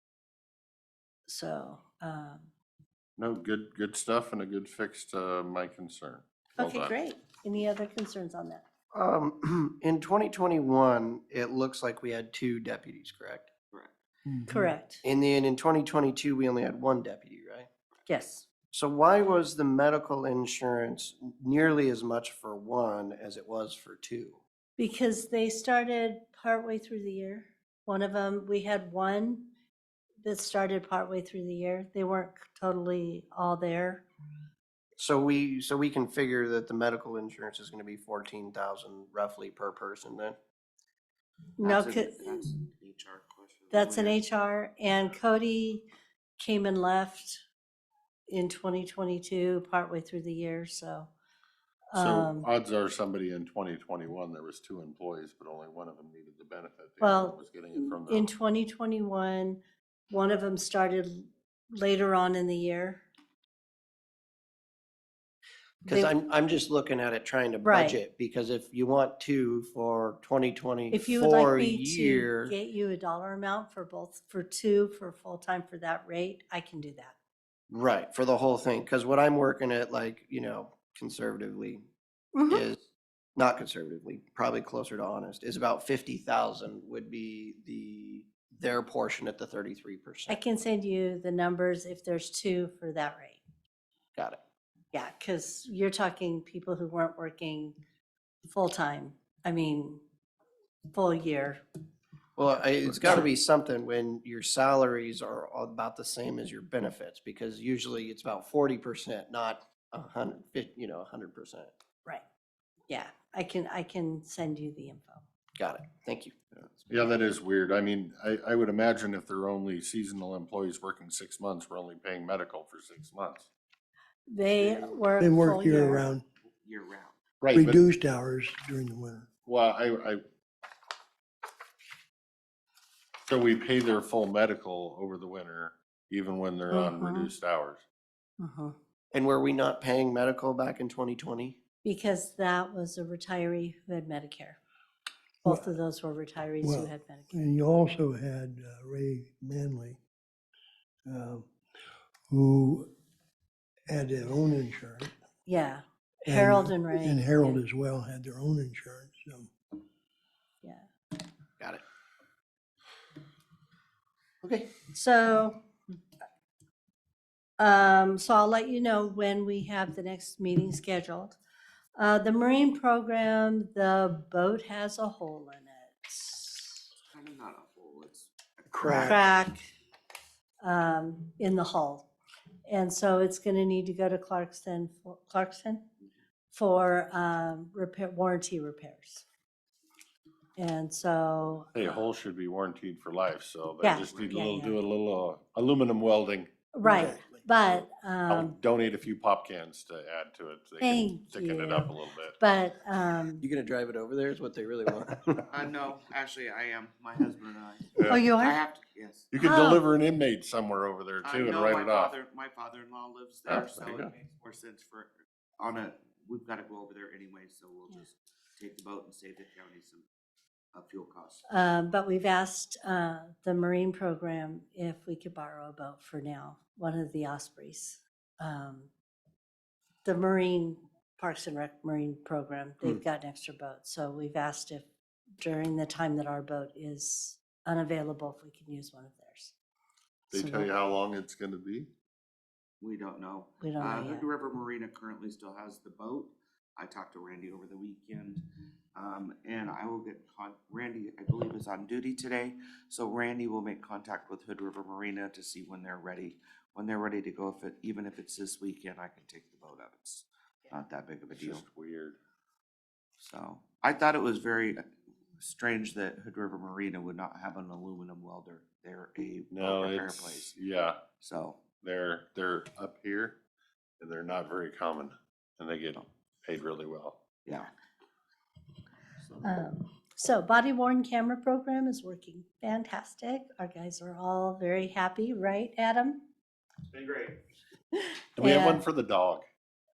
So, um, No, good, good stuff and a good fix to my concern. Well okay, done. great. Any other concerns on that? Um, in twenty twenty-one, it looks like we had two deputies, correct? Correct. And then in twenty twenty-two, we only had one deputy, right? Yes. So why was the medical insurance nearly as much for one as it was for two? Because they started partway through the year. One of them, we had one that started partway through the year. They weren't totally all there. So we, so we can figure that the medical insurance is gonna be fourteen thousand roughly per person then? No, That's co- an- That's an HR question. that's an Weird. HR and Cody came and left in 2022, partway through the year, so. So um, odds are somebody in twenty twenty-one, there was two employees, but only one of them needed the benefit. The other Well, one Was getting it from In the, 2021, one of them started later on in the year. Cause They- I'm, I'm just looking at it trying to Right. budget, because if you want two for twenty If you would like twenty-four me to year, get you a dollar amount for both, for two, for full-time for that rate, I can do that. right, for the whole thing, cause what I'm working at, like, you know, conservatively, Mm-hmm. is not conservatively, probably closer to honest, is about fifty thousand would be the, their portion at the thirty-three I percent. can send you the numbers if there's two for that rate. Got it. Yeah, because you're talking people who weren't working full-time, I mean, full year. Well, I, it's gotta be something when your salaries are all about the same as your benefits, because usually it's about forty percent, not a hundred, fif- you know, a hundred percent. Right. Yeah, I can, I can send you the info. Got it. Thank you. yeah, that is weird. I mean, I, I would imagine if they're only seasonal employees working six months, we're only paying medical for six months. They work. They full work year-round, Year round. Right, but, reduced hours during the winter. well, I, I. So we pay their full medical over the winter, even when they're on Mhm. reduced hours. Mhm. And were we not paying medical back in twenty twenty? Because that was a retiree who had Medicare. Both of those were retirees who well, had Medicare. And you also had uh, Ray Manley, um, who had their own insurance. Yeah, Harold and Ray. And Harold yeah, as well had their own insurance, so. Yeah. Got it. Okay. So, um, so I'll let you know when we have the next meeting scheduled. Uh, the marine program, the boat has a hole in it. Kind of not a whole, it's. Crack, um, in the hull. And so it's gonna need to go to Clarkston, for- Clarkston for, um, repair, warranty repairs. And so. Hey, a hole should be warranted for life, so they Yeah, just need a yeah, little, yeah. do a little uh, aluminum welding. Right, Exactly. but, I'll um, donate a few pop cans to add to it. so they can Thank Thicken it you. up a little bit. but, um. You gonna drive it over there is what they really want. I know, Uh, actually, I am, my husband and I. Oh, you I are? have to, yes. You could Oh. deliver an inmate somewhere over there I too and know my write it off. father- My father-in-law lives Ah, there, so there you go. it makes more sense for, on a, we've gotta go over there anyway, so we'll Yeah. just take the boat and save the county some, uh, fuel costs. Uh, But we've asked uh, the Marine program if we could borrow a boat for now, one of the Ospreys. Um, The Marine Parks and Rec Marine Program, Hmm. they've got an extra boat. So we've asked if during the time that our boat is unavailable, if we can use one of theirs. They So tell you we'll- how long it's gonna be? We don't know. We don't Uh, know Hood yet. River Marina currently still has the boat. I talked to Randy over the weekend. Um, and I will get con, Randy, I believe is on duty today. So Randy will make contact with Hood River Marina to see when they're ready. When they're ready to go, if it, even if it's this weekend, I can take the boat out. It's not that big of a It's deal. just weird. So I thought it was very uh, strange that Hood River Marina would not have an aluminum welder. They're a No, boat repair it's, place. yeah, So they're, they're up here and they're not very common and they get paid really well. Yeah. Um, So body worn camera program is working fantastic. Our guys are all very happy, right, Adam? Been great. Do we have one And for the dog?